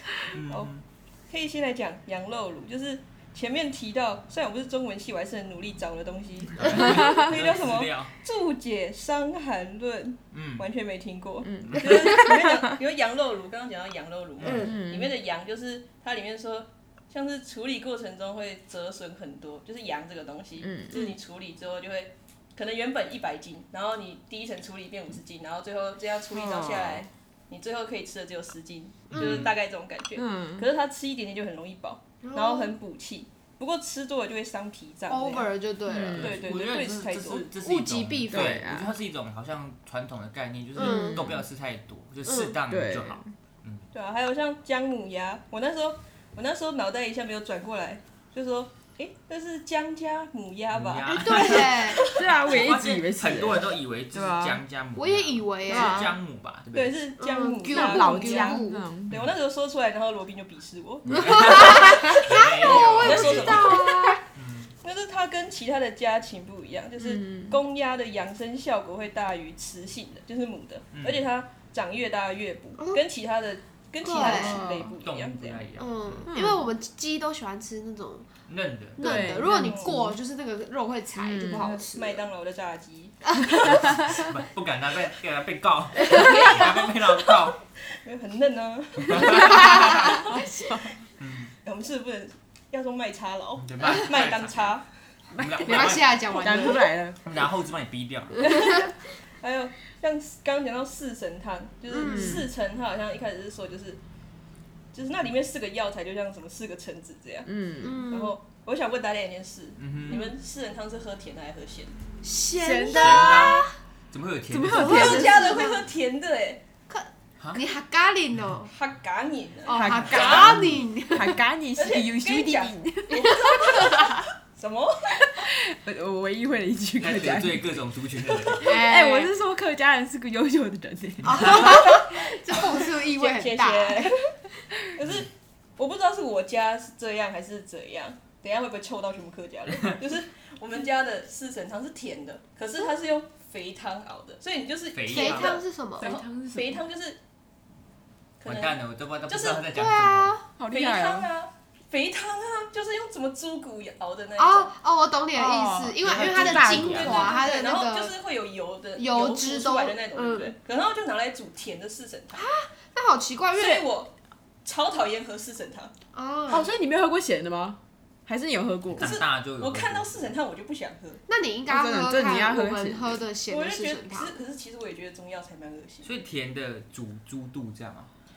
好，可以先来讲羊肉卤，就是前面提到，虽然我不是中文系，我还是很努力找的东西，那那个叫什么资料？注解《伤寒论》，嗯，完全没听过。嗯，就是里面讲，比如羊肉炉，刚刚讲到羊肉炉嘛，嗯里面的羊就是它里面说，像是处理过程中会折损很多，就是羊这个东西，嗯就是你处理之后就会，可能原本一百斤，然后你第一层处理变五十斤，然后最后这样处理到下哦来，你最后可以吃的只有十斤，就是大概这种感觉。嗯，可是它吃一点点就很容易饱，哦然后很补气，不过吃多了就会伤脾脏。 over 就对了。嗯对对我觉得对，这吃是太这多是。这是物一极种必对，反我啊觉得它是一种好像传统的概念，就是嗯都不要吃太多，就适当对就好。对啊，还有像姜母鸭，我那时候我那时候脑袋一下没有转过来，就说，哎、那是姜加母鸭吧？母哎、鸭对耶，对啊，我也一直以为是，很多人都以为就是对啊姜姜母，我也以为耶是姜母吧，对不对，？ 是姜母那嗯鸭。姜种老姜嗯姜那种，对我那时候说出来，然后罗宾就鄙视我，没有我也在不说知什道么？啊。但是它跟其他的家禽不一样，嗯就是公鸭的养生效果会大于雌性的，就是母的，而且它长越大越补，跟其他的跟其他的禽类不一动物样，不这样太。一样，嗯，因为我们鸡都喜欢吃那种嫩的。嫩对的，如果你嫩鸡过，就是那个肉会柴，就不好吃了。麦当劳的炸鸡，不不敢拿被给他被告，给他被被老告。很嫩啊。 我们是不是不能要说麦叉佬？对麦麦当，叉，我们俩没关系啊，讲完讲出了。来了，我们俩后置帮你逼掉。还有像刚刚讲到四神汤，就是四神，它好像一开始是说就是，就是那里面四个药材就像什么四个橙子这样。嗯，嗯，然后我想问大家一件事，嗯你们四神汤是喝甜的还是喝咸的？咸咸甜的的，的，怎么会有甜的？怎么会有我甜的有家人会喝甜的哎、你还咖喱哦，哈嘎你呢？哦，还还咖咖喱，还赶紧是优秀跟你的讲，你，什么？我我唯一会的一句在客家得人，罪各种族群的人，哎、我是说客家人是个优秀的人欸， 这讽刺意味谢谢很大。谢。 可是我不知道是我家是这样还是怎样，等一下会不会臭到全部客 家人？就是我们家的四神汤是甜的，可是它是用肥汤熬的，所以你就是肥肥羊汤是什么？然后肥汤是什么 肥汤就是可完能蛋了，我都不知道就是他在讲对什么。啊，好肥厉害汤哦、啊，肥汤啊，就是用什么猪骨熬的那一种哦。哦，我懂你的意思，哦因为对因为它的大精对对对华，它的对然后那就个，是会有油的油脂脂出来都的嗯那种，对不对？然后就拿来煮甜的四神汤，那好奇怪，因所以为我超讨厌喝四神汤。哦，哦，所以你没有喝过咸的吗？还是你有喝过？长大就有我看到四神汤我就不想喝，那你应该要真的喝真的你要看喝我咸们的喝的咸我的就四觉得，神可汤是，可是其实我也觉得中药材蛮恶心。所以甜的煮猪肚这样啊，